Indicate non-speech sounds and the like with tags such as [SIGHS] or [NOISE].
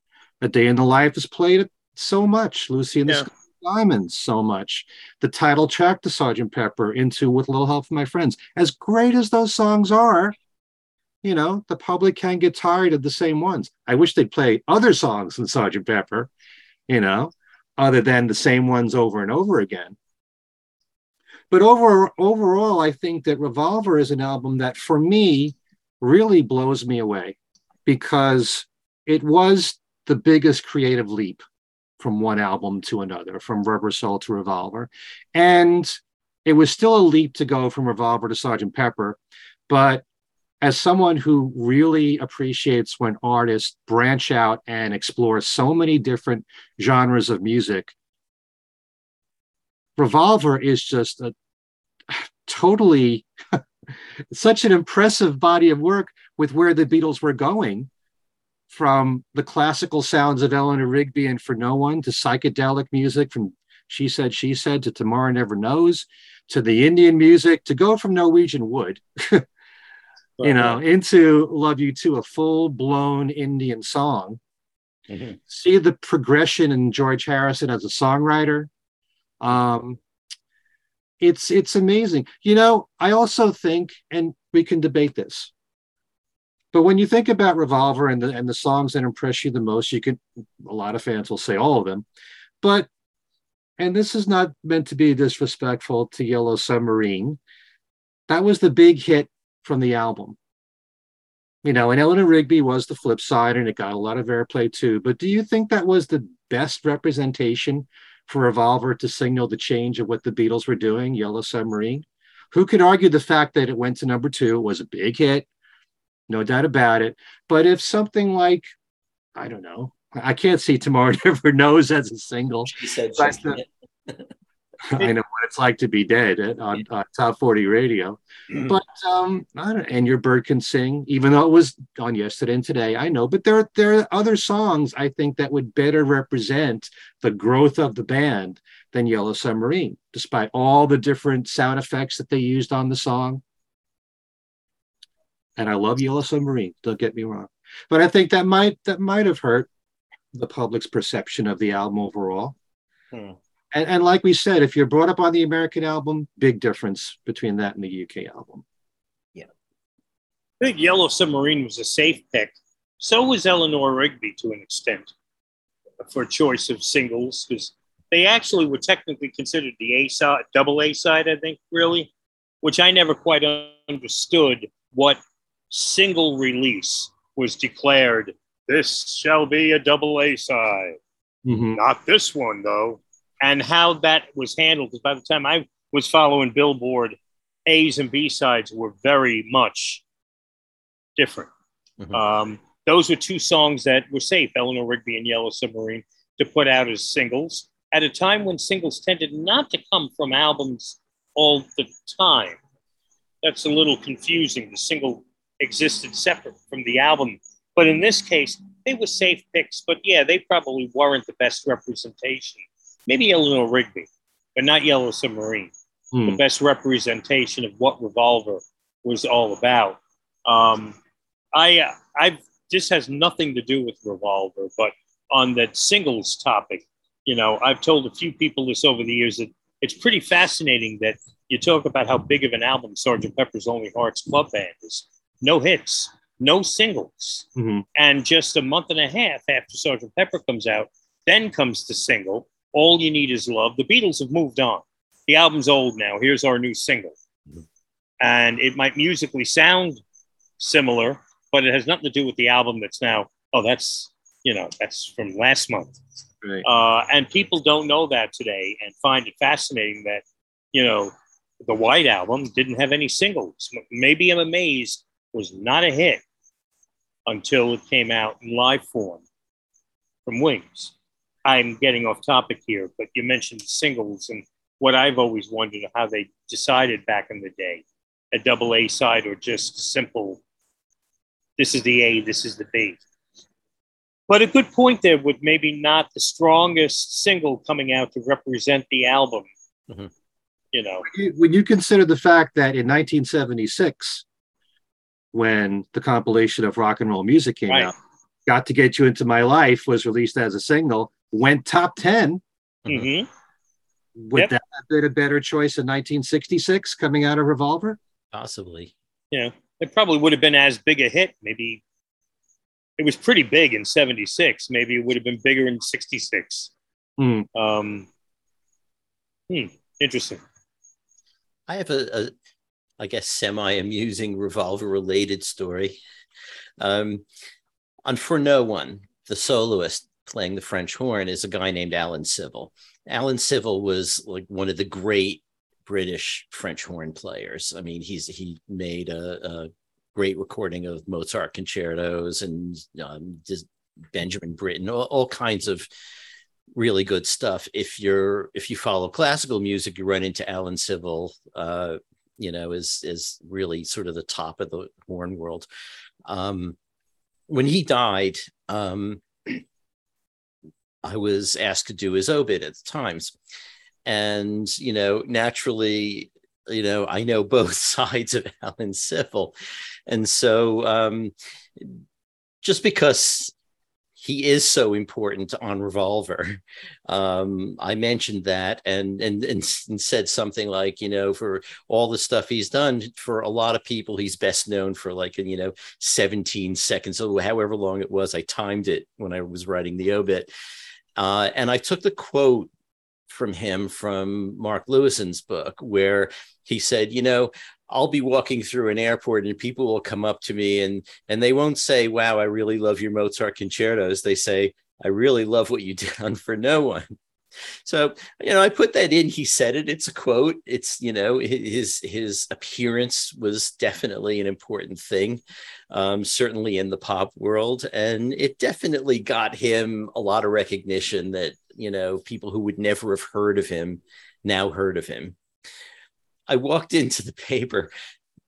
A Day in the Life is played so much, Lucy and the yeah. Diamonds so much. The title track to Sergeant Pepper into With a Little Help from My Friends. As great as those songs are, you know, the public can get tired of the same ones. I wish they'd play other songs than Sergeant Pepper, you know, other than the same ones over and over again. But over, overall, I think that Revolver is an album that for me really blows me away because it was the biggest creative leap from one album to another, from Rubber Soul to Revolver. And it was still a leap to go from Revolver to Sergeant Pepper. But as someone who really appreciates when artists branch out and explore so many different genres of music, Revolver is just a [SIGHS] totally [LAUGHS] such an impressive body of work with where the Beatles were going from the classical sounds of Eleanor Rigby and For No One to psychedelic music from She Said, She Said to Tomorrow Never Knows to the Indian music to go from Norwegian Wood, [LAUGHS] you know, into Love You to a full blown Indian song. Mm-hmm. See the progression in George Harrison as a songwriter. Um, it's it's amazing. You know, I also think, and we can debate this. But when you think about Revolver and the and the songs that impress you the most, you can a lot of fans will say all of them. But and this is not meant to be disrespectful to Yellow Submarine. That was the big hit from the album. You know, and Eleanor Rigby was the flip side and it got a lot of airplay too. But do you think that was the best representation for Revolver to signal the change of what the Beatles were doing, Yellow Submarine? Who could argue the fact that it went to number two was a big hit? No doubt about it. But if something like, I don't know, I can't see Tomorrow [LAUGHS] Never Knows as a single. She said she [LAUGHS] I know what it's like to be dead on, on top 40 radio. Mm-hmm. But um, I don't and your bird can sing, even though it was on yesterday and today. I know, but there there are other songs I think that would better represent the growth of the band than Yellow Submarine, despite all the different sound effects that they used on the song and I love Yellow Submarine. Don't get me wrong, but I think that might that might have hurt the public's perception of the album overall. Hmm. And, and like we said, if you're brought up on the American album, big difference between that and the UK album. Yeah, I think Yellow Submarine was a safe pick. So was Eleanor Rigby to an extent for choice of singles because they actually were technically considered the A side, double A side, I think, really, which I never quite understood what single release was declared this shall be a double A side. Mm-hmm. Not this one, though. And how that was handled, because by the time I was following Billboard, A's and B sides were very much different. Mm-hmm. Um, those were two songs that were safe Eleanor Rigby and Yellow Submarine to put out as singles at a time when singles tended not to come from albums all the time. That's a little confusing. The single existed separate from the album. But in this case, they were safe picks. But yeah, they probably weren't the best representation. Maybe Eleanor Rigby, but not Yellow Submarine. Hmm. The best representation of what Revolver was all about. Um, I, uh, I've this has nothing to do with Revolver, but on that singles topic, you know, I've told a few people this over the years that it's pretty fascinating that you talk about how big of an album Sgt. Pepper's Lonely Hearts Club Band is no hits, no singles. Mm-hmm. And just a month and a half after Sergeant Pepper comes out, then comes the single, All You Need Is Love. The Beatles have moved on. The album's old now. Here's our new single. Mm-hmm. And it might musically sound similar, but it has nothing to do with the album that's now, oh, that's, you know, that's from last month. Right. Uh, and people don't know that today and find it fascinating that, you know, the White Album didn't have any singles. Maybe I'm amazed was not a hit until it came out in live form from Wings. I'm getting off topic here, but you mentioned singles and what I've always wondered how they decided back in the day. a double A side or just simple. This is the A, this is the B. But a good point there with maybe not the strongest single coming out to represent the album. Mhm. You know, When you consider the fact that in 1976, when the compilation of rock and roll music came Right. out, Got to Get You Into My Life was released as a single, went top 10. hmm Would Yep. that have been a better choice in 1966 coming out of Revolver? Possibly. Yeah. It probably would have been as big a hit. Maybe it was pretty big in 76. Maybe it would have been bigger in 66. Hmm. Um, hmm, interesting. I have a, a I guess, semi amusing revolver related story. Um, For No One, the soloist playing the French horn is a guy named Alan Civil. Alan Civil was like one of the great British French horn players. I mean, he's he made a, a great recording of Mozart concertos and um, Benjamin Britten, all, all kinds of really good stuff. If you're if you follow classical music, you run into Alan Civil. Uh, you know, is is really sort of the top of the horn world. Um, when he died, um, [CLEARS THROAT] I was asked to do his obit at the times, and you know, naturally, you know, I know both [LAUGHS] sides of Alan Civil, and so um, just because he is so important on Revolver. Um, I mentioned that and, and and said something like, you know, for all the stuff he's done, for a lot of people, he's best known for like you know 17 seconds, or however long it was. I timed it when I was writing the obit, uh, and I took the quote from him from Mark Lewisohn's book where he said, you know, I'll be walking through an airport and people will come up to me and and they won't say, "Wow, I really love your Mozart concertos." They say, "I really love what you [LAUGHS] did on for no one." So you know, I put that in. He said it. It's a quote. It's you know, his his appearance was definitely an important thing, um, certainly in the pop world, and it definitely got him a lot of recognition that you know people who would never have heard of him now heard of him. I walked into the paper